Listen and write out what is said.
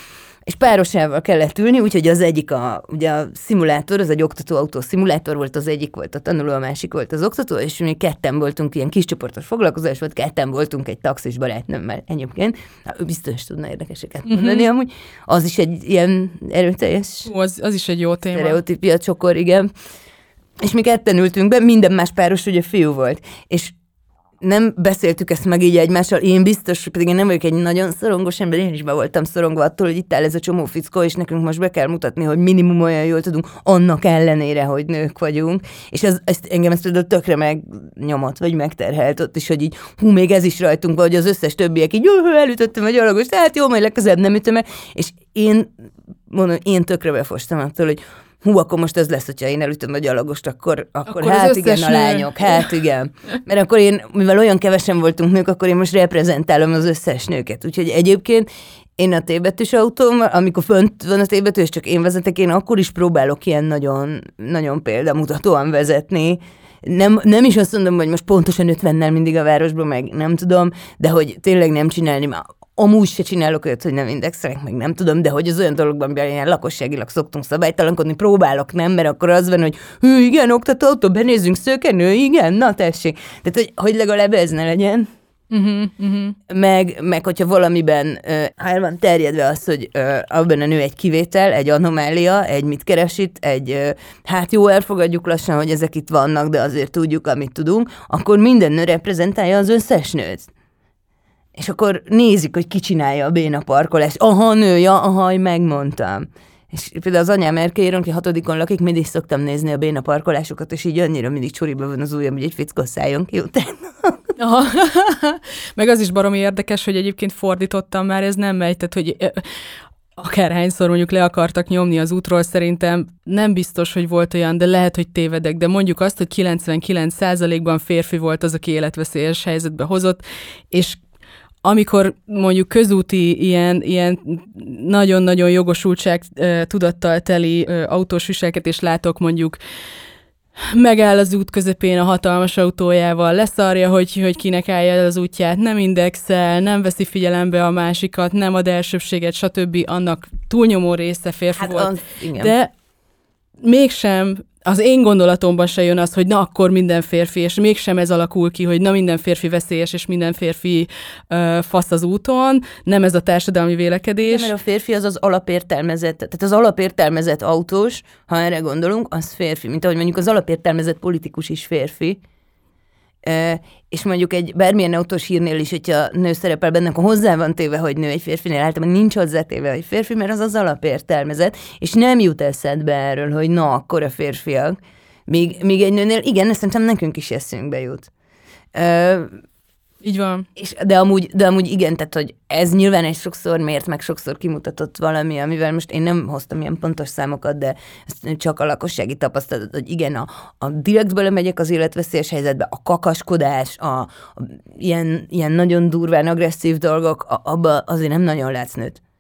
és párosával kellett ülni, úgyhogy az egyik a, ugye a szimulátor, az egy oktatóautó szimulátor volt, az egyik volt a tanuló, a másik volt az oktató, és mi ketten voltunk, ilyen kis csoportos foglalkozás volt, ketten voltunk egy taxis barátnőmmel egyébként. Na, ő biztos tudna érdekeseket mhm. mondani, uh-huh. amúgy. Az is egy ilyen erőteljes... Az, az is egy jó téma. Stereotípia csokor, igen. És mi ketten ültünk be, minden más páros ugye fiú volt. És nem beszéltük ezt meg így egymással, én biztos, pedig én nem vagyok egy nagyon szorongos ember, én is be voltam szorongva attól, hogy itt áll ez a csomó fickó, és nekünk most be kell mutatni, hogy minimum olyan jól tudunk, annak ellenére, hogy nők vagyunk. És ez, ezt, engem ezt például tökre megnyomott, vagy megterhelt ott is, hogy így, hú, még ez is rajtunk, vagy az összes többiek így, jó, elütöttem a gyalogos, tehát jó, majd legközelebb nem ütöm meg. És én, mondom, én tökre befostam attól, hogy hú, akkor most ez lesz, hogyha én elütöm a gyalogost, akkor, akkor, akkor hát igen, a lányok, hát igen. Mert akkor én, mivel olyan kevesen voltunk nők, akkor én most reprezentálom az összes nőket. Úgyhogy egyébként én a tébetűs autóm, amikor fönt van a tébetű, és csak én vezetek, én akkor is próbálok ilyen nagyon, nagyon példamutatóan vezetni, nem, nem is azt mondom, hogy most pontosan 50-nel mindig a városban, meg nem tudom, de hogy tényleg nem csinálni, amúgy se csinálok olyat, hogy nem indexelek, meg nem tudom, de hogy az olyan dologban, amiben ilyen lakosságilag szoktunk szabálytalankodni, próbálok, nem, mert akkor az van, hogy hű, igen, oktató, benézzünk szőkenő, igen, na tessék. Tehát, hogy, hogy legalább ez ne legyen. Uh-huh, uh-huh. Meg, meg, hogyha valamiben uh, el van terjedve az, hogy uh, abban a nő egy kivétel, egy anomália, egy mit keresít, egy uh, hát jó, elfogadjuk lassan, hogy ezek itt vannak, de azért tudjuk, amit tudunk, akkor minden nő reprezentálja az összes nőt és akkor nézik, hogy ki csinálja a béna parkolást. Aha, nőja, aha, megmondtam. És például az anyám erkélyéről, aki hatodikon lakik, mindig szoktam nézni a béna parkolásokat, és így annyira mindig csoriba van az ujjam, hogy egy fickó szálljon ki utána. Aha. Meg az is baromi érdekes, hogy egyébként fordítottam már, ez nem megy, tehát hogy akárhányszor mondjuk le akartak nyomni az útról, szerintem nem biztos, hogy volt olyan, de lehet, hogy tévedek, de mondjuk azt, hogy 99%-ban férfi volt az, aki életveszélyes helyzetbe hozott, és amikor mondjuk közúti ilyen, ilyen nagyon-nagyon jogosultság tudattal teli autós viselkedést látok mondjuk megáll az út közepén a hatalmas autójával, leszarja, hogy, hogy kinek állja az útját, nem indexel, nem veszi figyelembe a másikat, nem ad elsőbséget, stb. Annak túlnyomó része férfi hát volt. Az, igen. De mégsem az én gondolatomban se jön az, hogy na akkor minden férfi, és mégsem ez alakul ki, hogy na minden férfi veszélyes, és minden férfi uh, fasz az úton, nem ez a társadalmi vélekedés. Nem, mert a férfi az az alapértelmezett, tehát az alapértelmezett autós, ha erre gondolunk, az férfi, mint ahogy mondjuk az alapértelmezett politikus is férfi, és mondjuk egy bármilyen autós hírnél is, hogyha nő szerepel benne, akkor hozzá van téve, hogy nő egy férfinél, általában nincs hozzá téve, hogy férfi, mert az az alapértelmezet, és nem jut eszedbe erről, hogy na, akkor a férfiak. Míg, míg egy nőnél, igen, szerintem nekünk is eszünkbe jut. Így van. És, de, amúgy, de amúgy igen, tehát hogy ez nyilván egy sokszor mért, meg sokszor kimutatott valami, amivel most én nem hoztam ilyen pontos számokat, de csak a lakossági tapasztalat, hogy igen, a, a direktből megyek az életveszélyes helyzetbe, a kakaskodás, a, a ilyen, ilyen nagyon durván agresszív dolgok, a, abba azért nem nagyon látsz nőt.